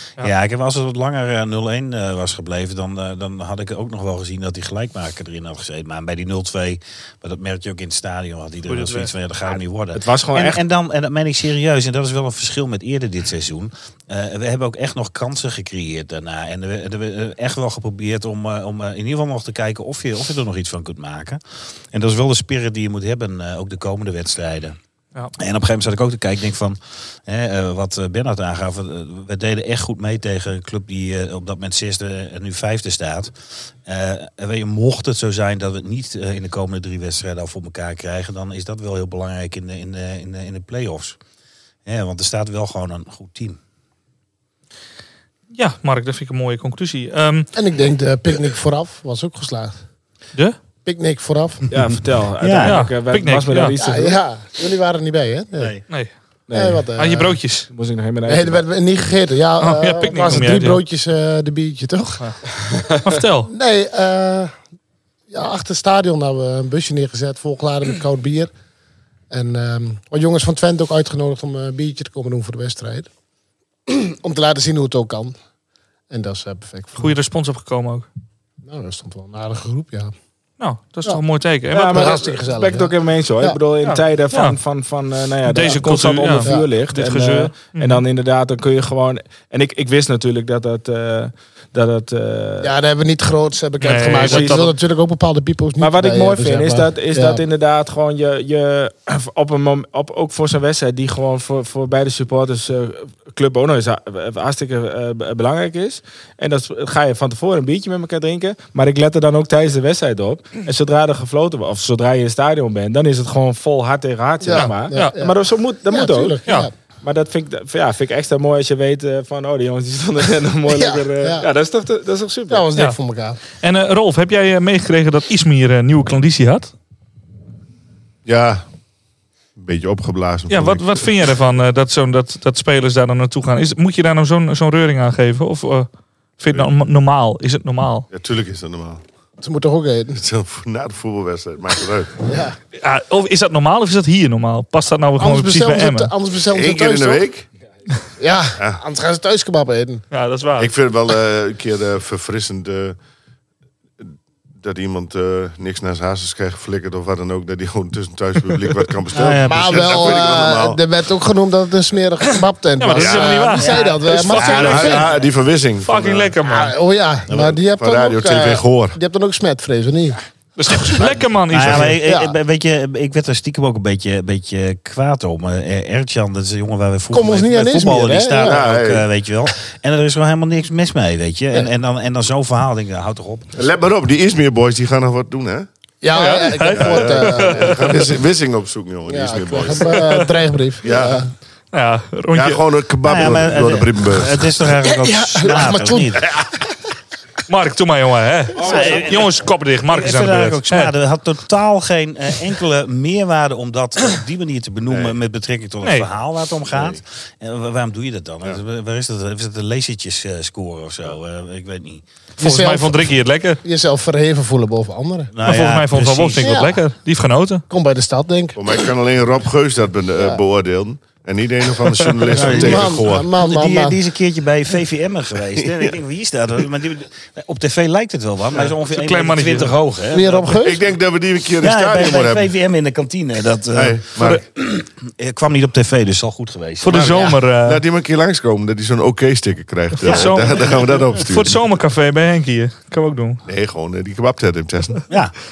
Ja, ik heb als het wat langer eh, 0-1 eh, was gebleven, dan, eh, dan had ik ook nog wel gezien dat die gelijkmaker erin had gezeten. Maar bij die 0-2, maar dat merk je ook in het stadion, had iedereen wel zoiets van, ja, dat gaat het niet worden. Het was gewoon en, echt... en dan, en dat meen ik serieus, en dat is wel een verschil met eerder dit seizoen. We hebben ook echt nog kansen gecreëerd daarna. En we hebben echt wel geprobeerd om, om in ieder geval nog te kijken of je, of je er nog iets van kunt maken. En dat is wel de spirit die je moet hebben, ook de komende wedstrijden. Ja. En op een gegeven moment zat ik ook te kijken. Ik denk van, hè, eh, wat eh, Bernhard aangaf. eh, we deden echt goed mee tegen een club die eh, op dat moment zesde en nu vijfde staat. Eh, en weet je, mocht het zo zijn dat we het niet in de komende drie wedstrijden al voor elkaar krijgen. Dan is dat wel heel belangrijk in de, in de, in de, in de play-offs. Ja, want er staat wel gewoon een goed team. Ja, Mark, dat vind ik een mooie conclusie. Ehm, En ik denk de picknick vooraf was ook geslaagd. de? Picknick vooraf. Ja, vertel. Uiteindelijk Ja, eh, picknick, was daar ja. iets te Ja, jullie waren er niet bij, hè? Nee. Nee. Nee. Nee, wat, eh, Aan je broodjes. Moest ik nog helemaal Nee, er werd niet gegeten. Ja, Oh, ja, eh, picknick was drie ja. broodjes eh, de biertje, toch? Maar vertel. Nee, eh, ja, achter het stadion hebben we een busje neergezet, volgeladen met koud bier. En ehm wat jongens van Twente ook uitgenodigd om een biertje te komen doen voor de wedstrijd. om te laten zien hoe het ook kan. En dat is perfect. Goede respons opgekomen ook. Nou, dat stond wel een aardige groep, ja. Nou, dat is Ja. toch een mooi teken. En Ja, wat- maar hartstikke dat gezellig, ben ik het ja. ook helemaal eens hoor. Ja. Ik bedoel, in Ja. tijden van, Ja. van, van, eh, nou ja, Deze de constant onder ja. vuur ligt. Dit en, gezeur. eh, en dan inderdaad, dan kun je gewoon... En ik, ik wist natuurlijk dat het... eh, dat het eh, Ja, daar hebben we niet groots bekend Nee, gemaakt. dat- je dat- wil natuurlijk ook bepaalde people's niet Maar wat ik mooi hebben, vind zeg is, dat, is Ja. dat inderdaad gewoon je, je op een op, ook voor zo'n wedstrijd die gewoon voor, voor beide supporters eh, club ha- hartstikke belangrijk is. En dat ga je van tevoren een biertje met elkaar drinken. Maar ik let er dan ook tijdens de wedstrijd op. En zodra er gefloten wordt, of zodra je in het stadion bent, dan is het gewoon vol hart tegen hart, zeg Ja, maar. ja, ja. Maar dat, zo moet, dat Ja, moet ook. Ja. ja. Maar dat vind ik, ja, vind ik extra mooi als je weet eh, van, oh, die jongens die stonden net nog mooi Ja, lekker. eh, ja. ja. dat is toch, dat is toch super. Ja, was dik Ja. voor elkaar. En eh, Rolf, heb jij meegekregen dat Ismir een nieuwe klanditie had? Ja, een beetje opgeblazen. Ja, wat, ik. wat vind jij ervan dat, zo'n dat, dat spelers daar dan naartoe gaan? Is, moet je daar nou zo'n zo'n reuring aan geven? Of eh, vind je het nou normaal? Is het normaal? Ja, tuurlijk is dat normaal. Ze moeten toch ook eten. Na de voetbalwedstrijd, maakt het uit. Ja. Ja, of is dat normaal of is dat hier normaal? Past dat nou gewoon Anders precies bij Emmen? anders bestellen ze Eén keer thuis, in de week. Ja, anders gaan ze thuis kebab eten. Ja, dat is waar. Ik vind het wel eh, een keer eh, verfrissend dat iemand eh, niks naar zijn hazes krijgt geflikkerd of wat dan ook. Dat hij gewoon tussen het thuispubliek wat kan bestellen. Ja, ja, Maar wel, eh, er werd ook genoemd dat het een smerige kebabtent Ja, maar was. dat is helemaal niet waar. Wie zei dat? Ja, ja, ja, die verwissing. van, Fucking eh, lekker man. Ah, oh ja, maar die hebt dan Radio ook, 2 eh, Goor. Die hebt dan ook smetvrees, of niet? Dat is lekker man. Nou ja, Ismir? maar ik, Ja. weet je, ik werd er stiekem ook een beetje, een beetje kwaad om. Eh, Ertjan, dat is een jongen waar we vroeger Kom ons mee- niet aan met eens voetballen, meer, die staat Ja, ook, eh, weet je wel. En er is gewoon helemaal niks mis mee, weet je. En, en, dan, en dan zo'n verhaal, denk ik, nou, houd toch op. Let maar op, die Izmir boys die gaan nog wat doen, hè? Ja, ja, ik heb gehoord. eh, Wissing, Wissing opzoeken, jongen, die ja, Izmir boys. heb eh, een dreigbrief. Ja. ja, rondje. Ja, gewoon een kebab Nou ja, door- maar, door de eh, brievenbus. Het is toch eigenlijk ook Ja, maar of toe. niet? Mark, doe maar jongen. Hè. Eh, Jongens, kop dicht. Mark is aan het de beurt. ook. Er had totaal geen eh, enkele meerwaarde om dat op die manier te benoemen Nee. met betrekking tot het Nee. verhaal waar het om gaat. En wa- waarom doe je dat dan? Waar is dat? Is het een lasertjes eh, scoren of zo? Eh, ik weet niet. Volgens mij vond Ricky het lekker. Jezelf verheven voelen boven anderen. Nou maar volgens ja, mij vond Van. Wolfswinkel het Ja. lekker. Die heeft genoten. Kom bij de stad, denk ik. Voor mij kan alleen Rob Geus dat be beoordelen. En niet een of andere journalist van Ja, tegen Man, man, man, Die, die is een keertje bij VVM geweest. Hè? Ik denk, wie is dat? Maar die, op tv lijkt het wel wat. Maar hij is ongeveer een klein 1,20 mannetje. meter hoog. Hè? Weer op geus? Ik denk dat we die een keer in het bij, stadion moeten bij hebben. VVM in de kantine. Dat eh, Hey, maar eh, kwam niet op tv, dus zal goed geweest Voor de zomer. eh, laat die maar een keer langskomen dat hij zo'n oké-sticker krijgt. Ja, Eh, daar, daar gaan we dat opsturen. voor het zomercafé bij Henk hier. Kan we ook doen. Nee, gewoon eh, die kebabtent in testen. Ja,